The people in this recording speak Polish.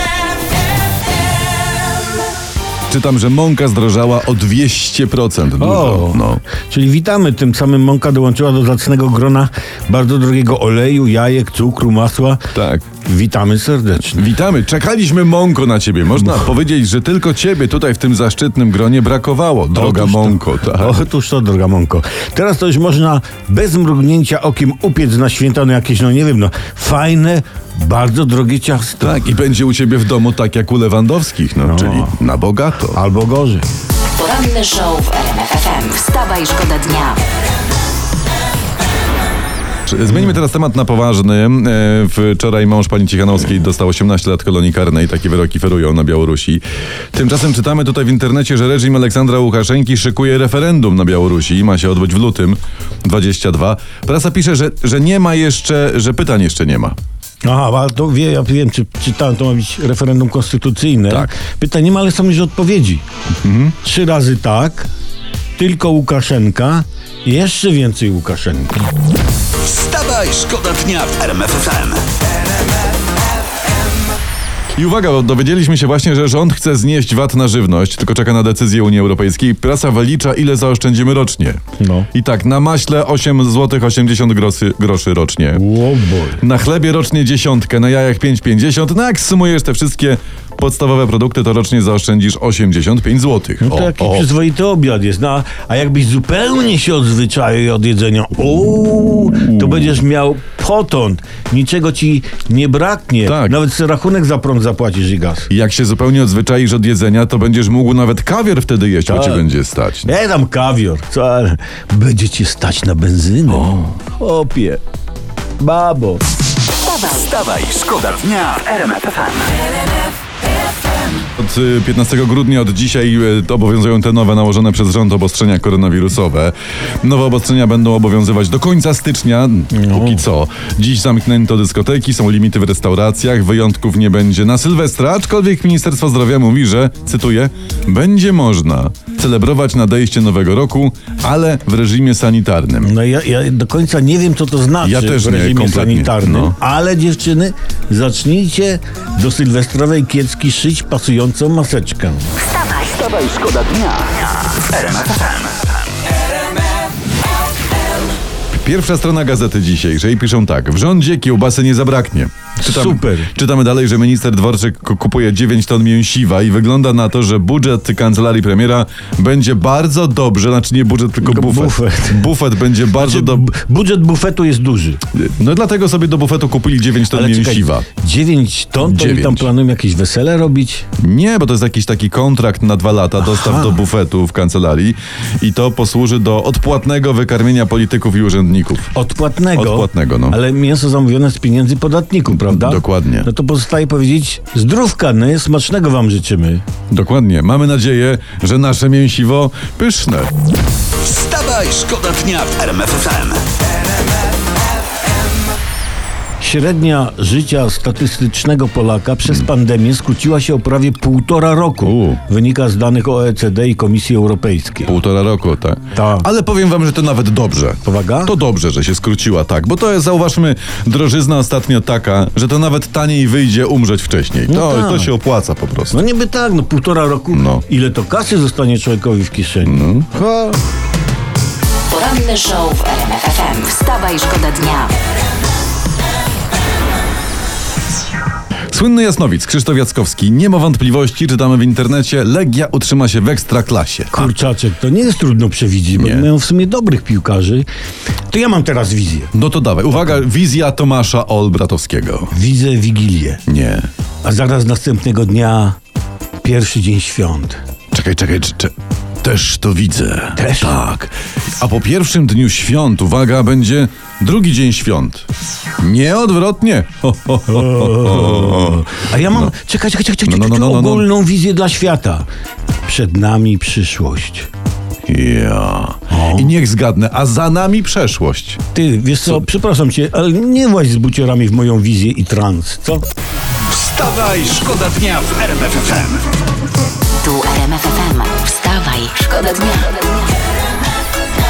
Czytam, że mąka zdrożała o 200%. Dużo. O, No. czyli witamy. Tym samym mąka dołączyła do zacnego grona bardzo drogiego oleju, jajek, cukru, masła. Tak. Witamy serdecznie. Witamy, czekaliśmy mąko na ciebie. Można powiedzieć, że tylko ciebie tutaj w tym zaszczytnym gronie brakowało, droga Otóż to- mąko. Tak. Otóż to, droga mąko. Teraz to już można bez mrugnięcia okiem upiec na święta no jakieś, no nie wiem, no fajne, bardzo drogie ciasto. tak, i będzie u ciebie w domu tak jak u Lewandowskich, no, czyli na bogato. Albo gorzej. Poranny show w RMF FM. Wstawaj, szkoda dnia. Zmienimy teraz temat na poważny. E, Wczoraj mąż pani Cichanowskiej dostał 18 lat kolonii karnej. Takie wyroki ferują na Białorusi. Tymczasem czytamy tutaj w internecie, że reżim Aleksandra Łukaszenki szykuje referendum na Białorusi. Ma się odbyć w lutym 22. Prasa pisze, że, że nie ma jeszcze, że pytań jeszcze nie ma. Aha, ale to wie, ja wiem, czy czytałem, to ma być referendum konstytucyjne. Tak. Pytanie ma, ale są już odpowiedzi. Trzy razy tak, tylko Łukaszenka, jeszcze więcej Łukaszenki. Wstawaj, szkoda dnia w RMF FM. I uwaga, bo dowiedzieliśmy się właśnie, że rząd chce znieść VAT na żywność, tylko czeka na decyzję Unii Europejskiej. Prasa wylicza, ile zaoszczędzimy rocznie. No. I tak, na maśle 8 zł 80 groszy, groszy rocznie. Łoboj. Na chlebie rocznie dziesiątkę, na jajach 5,50. No jak sumujesz te wszystkie podstawowe produkty, to rocznie zaoszczędzisz 85 zł. No to jaki przyzwoity obiad jest. No, a- a jakbyś zupełnie się odzwyczaił i od jedzenia, uuu, to będziesz miał potąd. Niczego ci nie braknie. Tak. Nawet sobie rachunek za prąd zapłacisz i gaz. Jak się zupełnie odzwyczaisz od jedzenia, to będziesz mógł nawet kawier wtedy jeść, bo ci Tak. będzie stać. Nie dam kawior, co? ale Będzie ci stać na benzynę. Chłopie, babo. Wstawaj, Wstawaj, szkoda dnia w RMF FM. Od y, 15 grudnia, od dzisiaj y, obowiązują te nowe nałożone przez rząd obostrzenia koronawirusowe. Nowe obostrzenia będą obowiązywać do końca stycznia, póki co. Dziś zamknięto dyskoteki, są limity w restauracjach, wyjątków nie będzie na Sylwestra, aczkolwiek Ministerstwo Zdrowia mówi, że, cytuję, będzie można celebrować nadejście nowego roku, ale w reżimie sanitarnym. No ja, ja do końca nie wiem, co to znaczy Ja też w nie, reżimie kompletnie, sanitarnym, no. ale dziewczyny, zacznijcie do sylwestrowej kiecki szyć pasującą maseczkę. wstawaj. Wstawaj, szkoda dnia w RMF FM. Pierwsza strona gazety dzisiejszej piszą tak. W rządzie kiełbasy nie zabraknie. Super. Czytamy dalej, że minister Dworczyk ku- kupuje 9 ton mięsiwa i wygląda na to, że budżet kancelarii premiera będzie bardzo dobrze, znaczy nie budżet, tylko Tylko bufet. bufet. Znaczy Bufet będzie bardzo B- dobrze. Budżet bufetu jest duży. No dlatego sobie do bufetu kupili 9 ton mięsiwa. 9 ton, to oni tam Dziewięć. planują jakieś wesele robić? Nie, bo to jest jakiś taki kontrakt na dwa lata, dostaw do bufetu w kancelarii i to posłuży do odpłatnego wykarmienia polityków i urzędników. Odpłatnego. Odpłatnego, no. Ale mięso zamówione z pieniędzy podatników, prawda? Dokładnie. No to pozostaje powiedzieć, zdrówka, no, smacznego wam życzymy. Dokładnie. Mamy nadzieję, że nasze mięsiwo pyszne. Wstawaj, szkoda dnia w RMF FM. Średnia życia statystycznego Polaka przez pandemię skróciła się o prawie półtora roku. Hmm. U. Wynika z danych OECD i Komisji Europejskiej. Półtora roku, tak? Tak. Ale powiem wam, że to nawet dobrze. Powaga? To dobrze, że się skróciła, tak. Bo to jest, zauważmy, drożyzna ostatnio taka, że to nawet taniej wyjdzie umrzeć wcześniej. To, tak. to się opłaca po prostu. No niby tak, no półtora roku. No. Ile to kasy zostanie człowiekowi w kieszeni? Ha. Poranny show w RMF FM. Wstawaj, szkoda dnia. Słynny Jasnowic, Krzysztof Jackowski. Nie ma wątpliwości, czytamy w internecie, Legia utrzyma się w ekstraklasie. Kurczaczek, to nie jest trudno przewidzieć, bo Nie. mają w sumie dobrych piłkarzy. To ja mam teraz wizję. No to dawaj. Uwaga, wizja Tomasza Olbratowskiego. Widzę Wigilię, Nie. a zaraz następnego dnia pierwszy dzień świąt. Czekaj, czekaj, czy, czy... Też to widzę. Też? Tak. A po pierwszym dniu świąt, uwaga, będzie drugi dzień świąt. Nie odwrotnie. Ho, ho, ho, ho, ho. A ja mam, czekaj, czekaj, czekaj, czekaj, No, no, no, no, no, no. ogólną wizję dla świata. Przed nami przyszłość. Ja. I niech zgadnę, a za nami przeszłość. Ty, wiesz co, przepraszam cię, ale nie właź z buciorami w moją wizję i trans, co? Wstawaj, szkoda dnia w RMF FM. Tu RMF FM. Wstawaj, szkoda dnia.